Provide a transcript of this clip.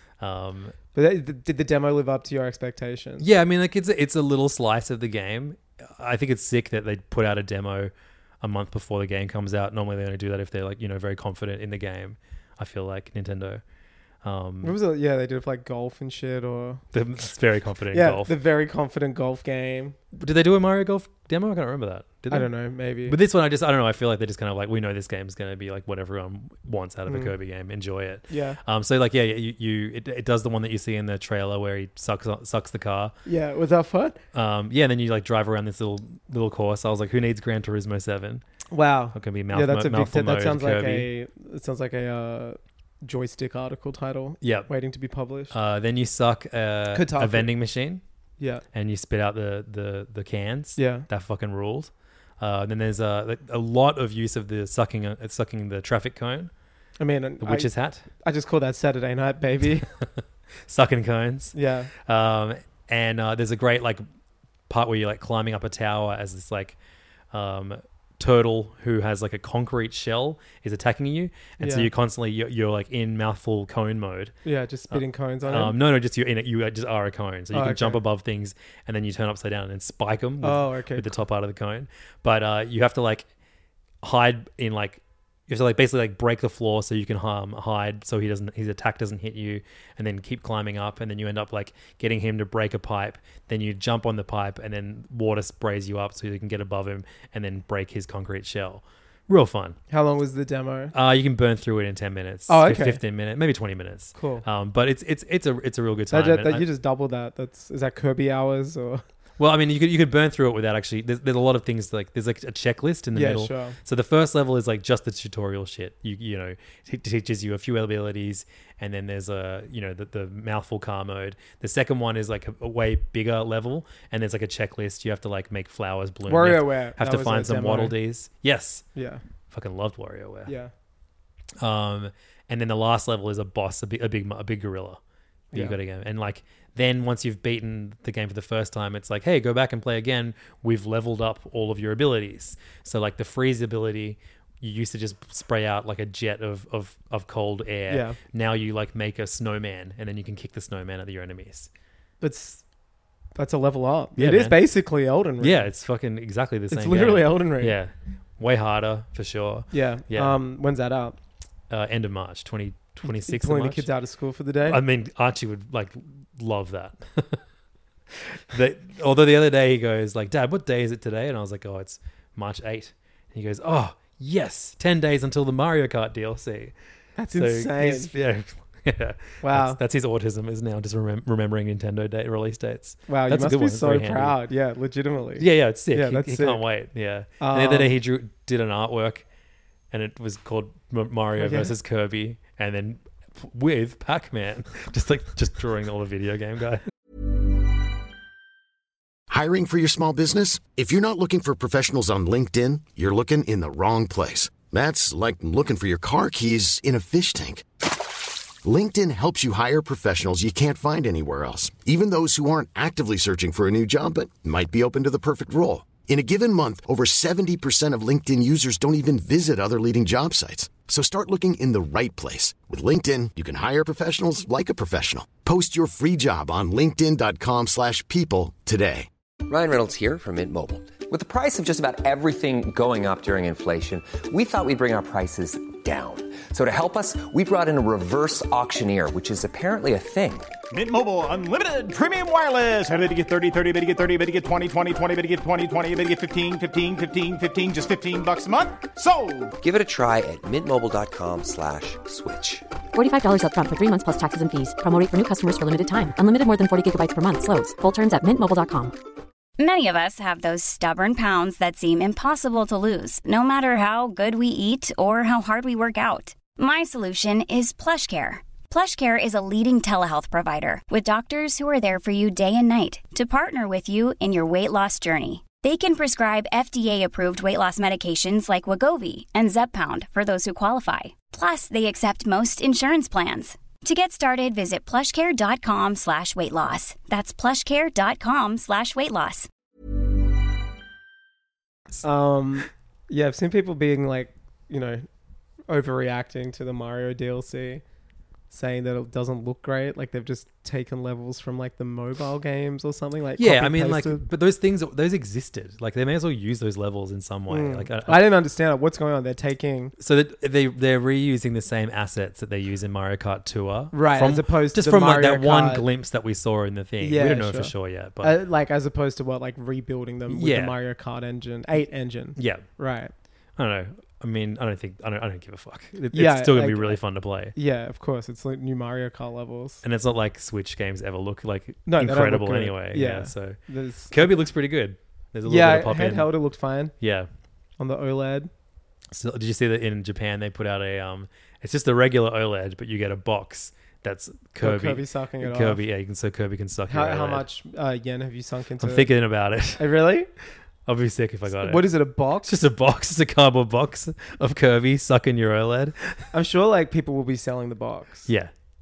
Um, But that- th- did the demo live up to your expectations? Yeah, I mean, like it's a, it's a little slice of the game. I think it's sick that they put out a demo a month before the game comes out. Normally, they only do that if they're like you know very confident in the game. I feel like Nintendo, What um, was it? Yeah, they did like golf and shit, or they're very confident yeah, in golf. the very confident golf game. Did they do a Mario Golf demo? I can't remember that. Did they? I don't know, maybe. But this one, I just I don't know. I feel like they're just kind of like we know this game's going to be like what everyone wants out of a Mm. Kirby game. Enjoy it. yeah, Um, so like yeah, yeah, you, you it, it does the one that you see in the trailer where he sucks sucks the car. yeah, was that fun? Um, yeah, and then you like drive around this little little course. I was like, who needs Gran Turismo Seven? Wow, It can be mouth. yeah, that's a big. mouthful That, that mode, sounds like Kirby. a. It sounds like a uh, joystick article title Yep. waiting to be published. Uh, then you suck a, a Kotaku. vending machine yeah, and you spit out the the the cans. yeah. That fucking ruled. Uh, then there's a a lot of use of the sucking uh, sucking the traffic cone, I mean, and the I, witch's hat, I just call that Saturday night, baby. sucking cones. yeah, Um, and uh, there's a great like part where you're like climbing up a tower as this like um, turtle who has like a concrete shell is attacking you, and so Yeah. you're constantly you're, you're like in mouthful cone mode. yeah. Just spitting cones on Um, it. no, no, just you're in it. You are- just are a cone, so you Oh, can okay. jump above things, and then you turn upside down and spike them with, Oh, okay. with the top part of the cone. But uh, you have to like hide in like you have to like basically like break the floor so you can um, hide so he doesn't his attack doesn't hit you, and then keep climbing up, and then you end up like getting him to break a pipe. Then you jump on the pipe, and then water sprays you up so you can get above him, and then break his concrete shell. Real fun. How long was the demo? Uh, you can burn through it in ten minutes. Oh, fif- okay. Fifteen minutes, maybe twenty minutes. Cool. Um, but it's it's it's a it's a real good That, time. ju- and that, I- you just double that. That's is that Kirby hours or well, I mean, you could you could burn through it without actually. There's, there's a lot of things like there's like a checklist in the yeah, middle. sure. So the first level is like just the tutorial shit. You you know it teaches you a few abilities, and then there's a you know the, the mouthful car mode. The second one is like a, a way bigger level, and there's like a checklist. You have to like make flowers bloom. You have to- WarioWare have that to was find a some demo. waddle dees. Yes, Yeah, fucking loved WarioWare. yeah. Um, and then the last level is a boss, a big, a big, a big gorilla. that You Yeah. got to go, and like then once you've beaten the game for the first time, it's like, hey, go back and play again. We've leveled up all of your abilities. So like the freeze ability, you used to just spray out like a jet of of, of cold air. Yeah. Now you like make a snowman, and then you can kick the snowman at your enemies. But s- that's a level up. Yeah, it is man. basically Elden Ring. Yeah, it's fucking exactly the same. it's literally game. Elden Ring. yeah, way harder for sure. yeah, Yeah. Um, when's that up? Uh, end of March, twenty twenty You six. pulling the kids out of school for the day. I mean, Archie would like love that. that although the other day he goes like, "Dad, what day is it today?" And I was like, "Oh, it's March 8." And he goes, "Oh, yes, ten days until the Mario Kart DLC." that's So insane. he's- yeah, yeah. Wow, That's, that's his autism is now just remem- remembering Nintendo date release dates. wow, you that's a must good be one. It's so very handy. proud. Yeah, legitimately. Yeah, yeah, it's sick. Yeah, he that's he sick. can't wait. Yeah. and the other Um, day he drew did an artwork, and it was called M- Mario Oh, yeah. versus Kirby, and then p- with Pac Man, just like just drawing all the video game guy. Hiring for your small business? If you're not looking for professionals on LinkedIn, you're looking in the wrong place. That's like looking for your car keys in a fish tank. LinkedIn helps you hire professionals you can't find anywhere else, even those who aren't actively searching for a new job but might be open to the perfect role. In a given month, over 70% of LinkedIn users don't even visit other leading job sites. So start looking in the right place. With LinkedIn, you can hire professionals like a professional. Post your free job on linkedin.com/people slash people today. Ryan Reynolds here from Mint Mobile. With the price of just about everything going up during inflation, we thought we'd bring our prices down. So to help us, we brought in a reverse auctioneer, which is apparently a thing. Mint Mobile unlimited premium wireless. Ready to get 30, 30, bet you get 30, bet you get 20, 20, 20, bet you get 20, 20, bet you get 15, 15, 15, 15 just 15 bucks a month. So, Give it a try at mintmobile.com slash switch. $45 upfront for three months plus taxes and fees. Promo rate for new customers for limited time. Unlimited more than 40 gigabytes per month. Slows. Full terms at mintmobile.com. Many of us have those stubborn pounds that seem impossible to lose, no matter how good we eat or how hard we work out. My solution is PlushCare. PlushCare is a leading telehealth provider with doctors who are there for you day and night to partner with you in your weight loss journey. They can prescribe FDA-approved weight loss medications like Wagovi and Zepbound for those who qualify. Plus, they accept most insurance plans. To get started, visit plushcare.com slash weight loss. That's plushcare.com slash weight loss. Um, yeah, I've seen people being like, you know, overreacting to the Mario DLC, saying that it doesn't look great. Like they've just taken levels from like the mobile games or something. Like yeah, copy I mean, pasted. like, but those things those existed. Like, they may as well use those levels in some way. Mm. Like, I, I, didn't understand what's going on. They're taking so that they they're reusing the same assets that they use in Mario Kart Tour, Right, From, as opposed to just the from like Mario that one Kart- glimpse that we saw in the thing. Yeah, we don't know sure. for sure yet, but uh, like as opposed to what like rebuilding them with Yeah. the Mario Kart engine, eight engine, yeah, right? I don't know. I mean, I don't think I don't I don't give a fuck. It- Yeah, it's still gonna like- be really fun to play, Yeah, of course. It's like new Mario Kart levels. and it's not like Switch games ever look like No, they don't look incredible good. anyway. Yeah. Yeah. so There's Kirby looks pretty good. There's a little yeah, bit of pop in. handheld. It looked fine Yeah. on the E OLED. So did you see that in Japan they put out a um? It's just the regular OLED, but you get a box that's Got Kirby. Kirby sucking it off. Kirby, yeah, you can so Kirby can suck How, your how OLED. much uh, yen have you sunk into? I'm thinking about it. Hey, really? I'll be sick if I got it. What is it? A box? It's just a box. It's a cardboard box of Kirby sucking your OLED. I'm sure like people will be selling the box Yeah,